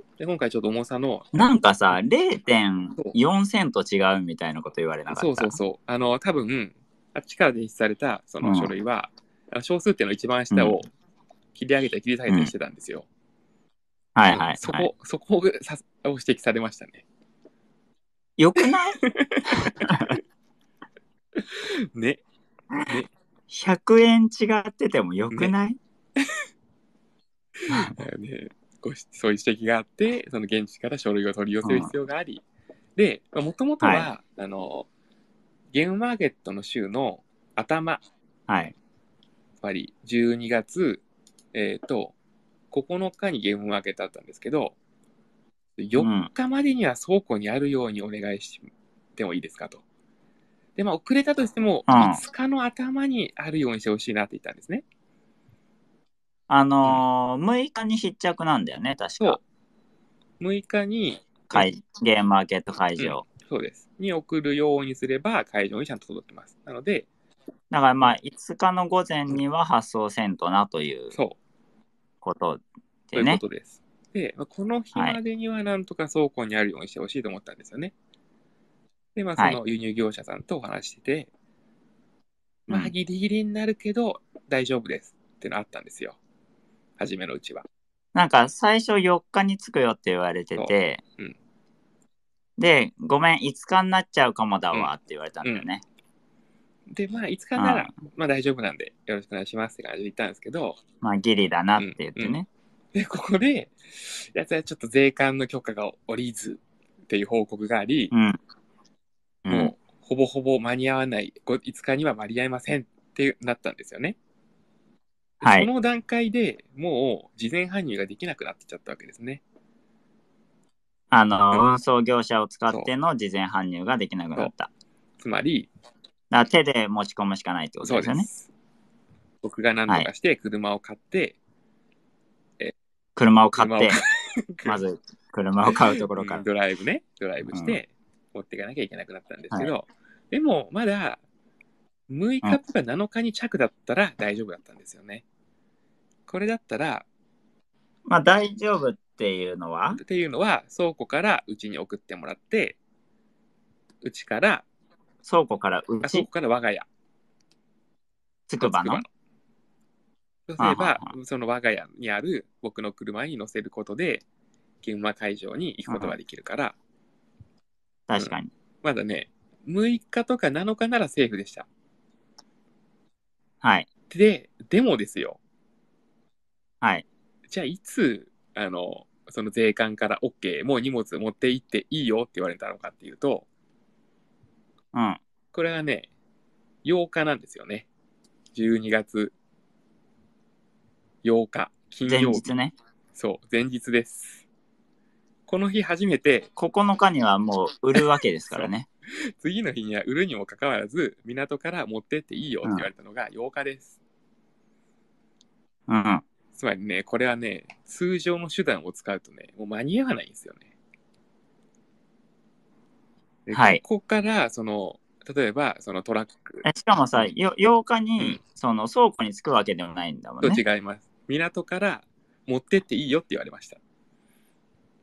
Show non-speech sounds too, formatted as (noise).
で、今回ちょっと重さの、なんかさ、0.4セント違うみたいなこと言われなかった。そうそうそう。あの、多分、あっちから提出されたその書類は、あの小数点の一番下を切り上げたり切り下げたりしてたんですよ。はいはい、はい。そこ、そこをさを指摘されましたね。よく (laughs) ないね。 ?100 円違っててもよくない、だよねごしそういう指摘があって、その現地から書類を取り寄せる必要があり、で、もともとは、はあの、ゲームマーケットの週の頭、はい。つまり12月、えっ、と、9日にゲームマーケットあったんですけど、う4日ん。 4日までには倉庫にあるようにお願いしてもいいですかと。で、まあ、遅れたとしても、うん5日の頭にあるようにしてほしいなって言ったんですね。あのー、6日に必着なんだよね、確そかう。6日に、会ゲームマーケット会場。そうです。に送るようにすれば、会場にちゃんと届きます。なので、だからまあ、5日の午前には発送せんとなというそことう、とでいうこね。とです。で、まあこの日までにはなんとか倉庫にあるようにしてほしいと思ったんですよね。で、まあ、はいその輸入業者さんとお話ししてて、まうあ、んギリギリになるけど、大丈夫ですってのあったんですよ。初めのうちは。なんか、最初4日に着くよって言われてて、そううんで、ごめん、5日になっちゃうかもだわって言われたんだよね。で、まあ、5日なら、うまあ大丈夫なんで、よろしくお願いしますって感じで言ったんですけど、まあ、ギリだなって言ってね。うんうんで、ここで、やつはちょっと税関の許可が下りずっていう報告があり、うん。うんもう、ほぼほぼ間に合わない、5日には間に合いませんってなったんですよね。ではいその段階でもう、事前搬入ができなくなってちゃったわけですね。あの、運送業者を使っての事前搬入ができなくなった。つまり、だから手で持ち込むしかないってことそうですでよね。す。僕が何とかして車を買って、車を買って、車 (laughs) をまず車を買うところかうんら。ドライブね、ドライブして、持っていかなきゃいけなくなったんですけど、でも、まだ、6日とか7日に着だったら大丈夫だったんですよね。これだったら、まあ大丈夫っていうのはっていうのは、倉庫からうちに送ってもらって、うちから、倉庫からうあ倉ち庫から我が家。つくばのそうすれあはば、その我が家にある僕の車に乗せることで、現場会場に行くことができるから、確かに。まだね、6日とか7日ならセーフでした。はい。で、でもですよ、はい。じゃあいつ、あの、その税関から OK、もう荷物持って行っていいよって言われたのかっていうと、うん。これはね、8日なんですよね。12月8日、金前曜日。日ね。そう、前日です。この日初めて、 9日にはもう売るわけですからね。次の日には売るにもかかわらず、港から持ってっていいよって言われたのが8日です。うん。つまりね、これはね、通常の手段を使うとね、もう間に合わないんですよね。ではいここから、その、例えば、そのトラックえしかもさ、よ8日うにんその倉庫に着くわけでもないんだもんとね。違います。港から持ってっていいよって言われました。